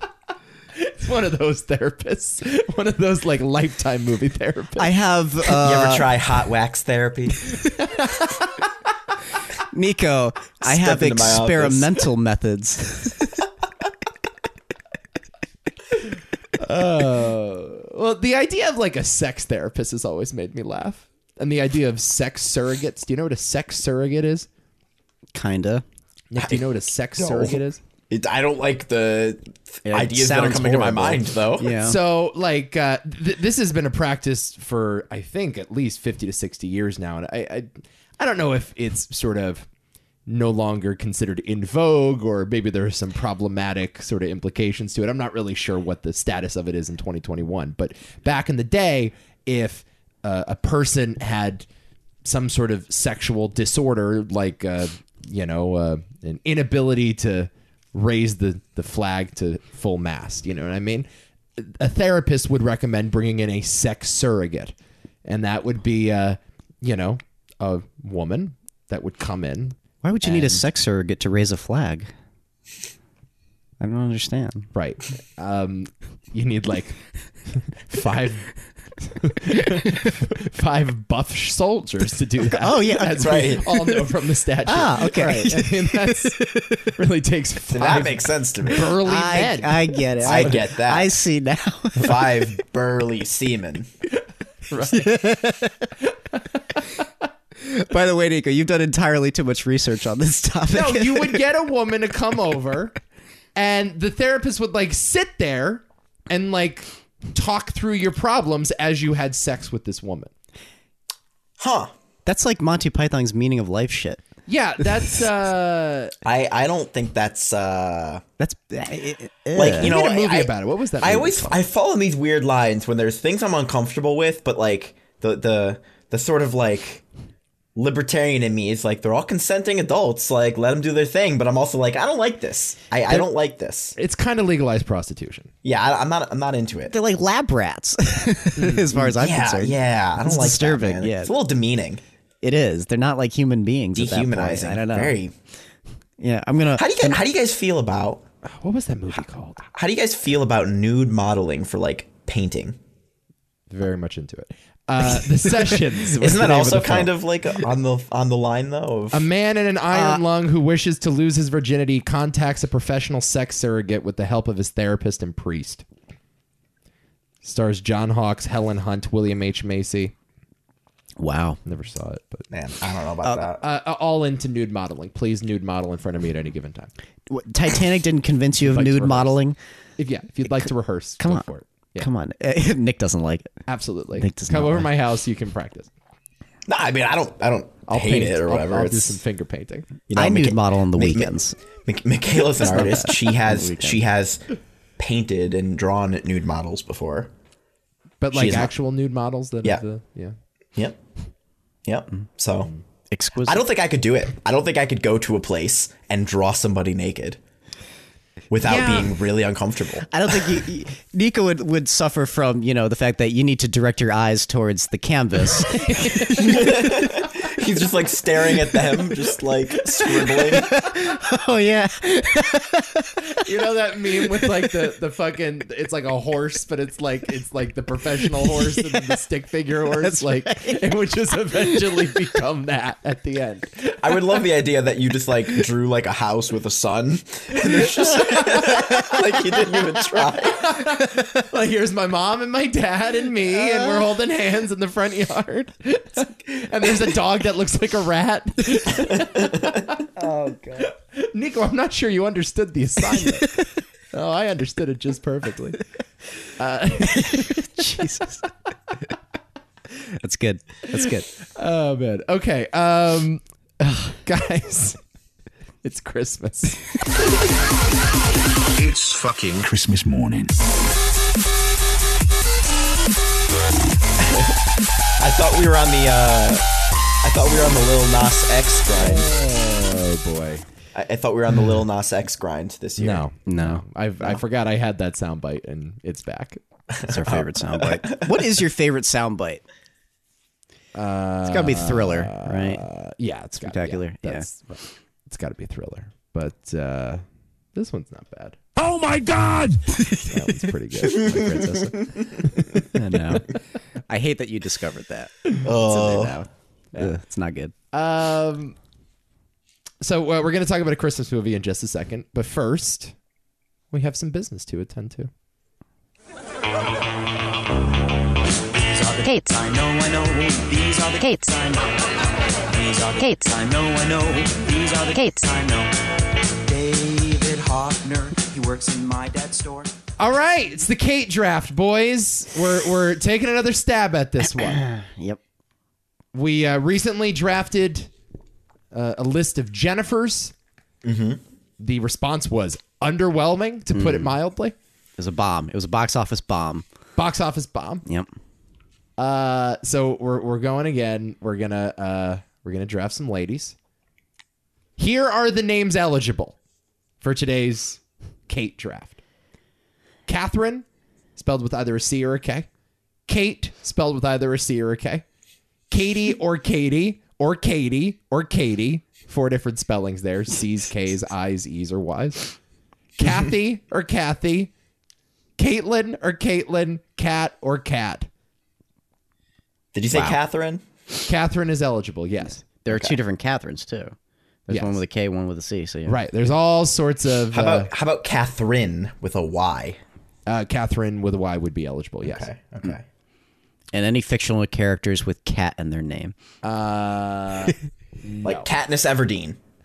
It's one of those therapists. One of those like lifetime movie therapists. I have uh, You ever try hot wax therapy? Nico. I have into my office. experimental methods. Well, the idea of like a sex therapist has always made me laugh. And the idea of sex surrogates. Do you know what a sex surrogate is? Kinda. Nick, do you know what a sex surrogate is? It, I don't like the It ideas that are sounds coming to my horrible. mind, though. Yeah. So, like, uh, th- this has been a practice for I think at least fifty to sixty years now, and I, I, I don't know if it's sort of no longer considered in vogue, or maybe there are some problematic sort of implications to it. I'm not really sure what the status of it is in 2021, but back in the day, if uh, a person had some sort of sexual disorder, like uh, you know, uh, an inability to raise the the flag to full mast. You know what I mean? A therapist would recommend bringing in a sex surrogate, and that would be, uh, you know, a woman that would come in. Why would you need a sex surrogate to raise a flag? I don't understand. Right. Um, you need like five. five buff soldiers to do that. Oh, yeah, that's right. We all know from the statue. Ah, okay. I mean, that's really takes That five makes sense to me. burly I, men. I get it. I get that. I see now. Five burly seamen. By the way, Nico, you've done entirely too much research on this topic. No, you would get a woman to come over, and the therapist would like sit there and like talk through your problems as you had sex with this woman. Huh. That's like Monty Python's meaning of life shit. Yeah, that's uh I, I don't think that's uh That's eh, like like you know made a movie I, about it. What was that? I movie always called? I fall in these weird lines when there's things I'm uncomfortable with, but like the the the sort of like libertarian in me is like they're all consenting adults, like let them do their thing, but I'm also like I don't like this. I, I don't like this. it's kind of legalized prostitution. Yeah, I, I'm not I'm not into it. they're like lab rats, as far as I'm Mm-hmm. Yeah, concerned. yeah, I don't It's like disturbing, That, man. yeah. it's a little demeaning, It is. They're not like human beings. at that point. dehumanizing. I don't know. Very. Yeah, I'm gonna. How do you guys, how do you guys feel about What was that movie called? how do you guys feel about nude modeling for like painting? Very much into it. Uh, the sessions. was Isn't the that name also the kind film. of like on the on the line though? Of, A man in an iron lung who wishes to lose his virginity contacts a professional sex surrogate with the help of his therapist and priest. Stars John Hawkes, Helen Hunt, William H. Macy. wow. Never saw it, but man, I don't know about that. uh, all into nude modeling. Please nude model in front of me at any given time. What, Titanic didn't convince you of nude rehearse. modeling? If yeah, if you'd like to rehearse, Come go on. for it. Yeah, Come on. Nick doesn't like it. absolutely. Nick does Come not over like- my house. You can practice. No, I mean I don't. I don't I'll hate paint it or I'll- whatever. I'll, do it's some finger painting. you know, I nude Micha- model on the Mi- Mi- weekends. Mi- Michaela's an artist. She has she has painted and drawn nude models before. But like is not- actual nude models that Yeah. have the yeah. Yep. Yep. Mm-hmm. So Exquisite. I don't think I could do it. I don't think I could go to a place and draw somebody naked without Yeah. being really uncomfortable. I don't think you, you, Nico would, would suffer from you know the fact that you need to direct your eyes towards the canvas. He's just like staring at them, just like scribbling. oh yeah, You know that meme with like the the fucking it's like a horse, but it's like it's like the professional horse and then the stick figure horse. like it would just eventually become that at the end. I would love the idea that you just like drew like a house with a sun, and there's just like you didn't even try. Like here's my mom and my dad and me, and we're holding hands in the front yard. and there's a dog that looks like a rat. oh god, Nico, I'm not sure you understood the assignment. oh, I understood it just perfectly. Jesus. That's good. That's good. Oh man. Okay. Um, ugh, guys, it's Christmas. It's fucking Christmas morning. I thought we were on the. Uh, I thought we were on the Lil Nas X grind. Oh boy. I, I thought we were on the Lil Nas X grind this year. No, No, I've, I forgot I had that soundbite, and it's back. that's our favorite soundbite. Oh. What is your favorite soundbite? Uh, it's gotta be Thriller, right? Uh, yeah, it's gotta, Spectacular, yeah. that's- right. it's got to be a thriller, but uh, this one's not bad. Oh my god! That one's pretty good. I know. I hate that you discovered that. Oh. Now, Ugh, it's not good. um, so uh, we're gonna talk about a Christmas movie in just a second, but first, we have some business to attend to. Kates. I know, I know, these are the Kates. I know, these are the Kates. I know, I know, these are the Kates. I know. David Hoffner, he works in my dad's store. All right, it's the Kate draft, boys. We're we're taking another stab at this one. Yep. We uh, recently drafted uh, a list of Jennifers. The response was underwhelming, to put it mildly. It was a bomb. It was a box office bomb. Box office bomb. Yep. Uh, so we're we're going again. We're gonna uh, we're gonna draft some ladies. Here are the names eligible for today's Kate draft. Catherine, spelled with either a C or a K. Kate, spelled with either a C or a K. Katie or Katie or Katie or Katie. Four different spellings there: C's, K's, I's, E's, or Y's. Kathy or Kathy. Caitlin or Caitlin. Cat or Cat. Did you say Catherine? Catherine is eligible. Yes. There are two different Catherines too. There's Yes. one with a K, one with a C. So yeah. Right. There's all sorts of How uh, about how about Catherine with a Y? uh, Catherine with a Y would be eligible. Yes. Okay, okay. And any fictional characters with cat in their name. Like Katniss Everdeen.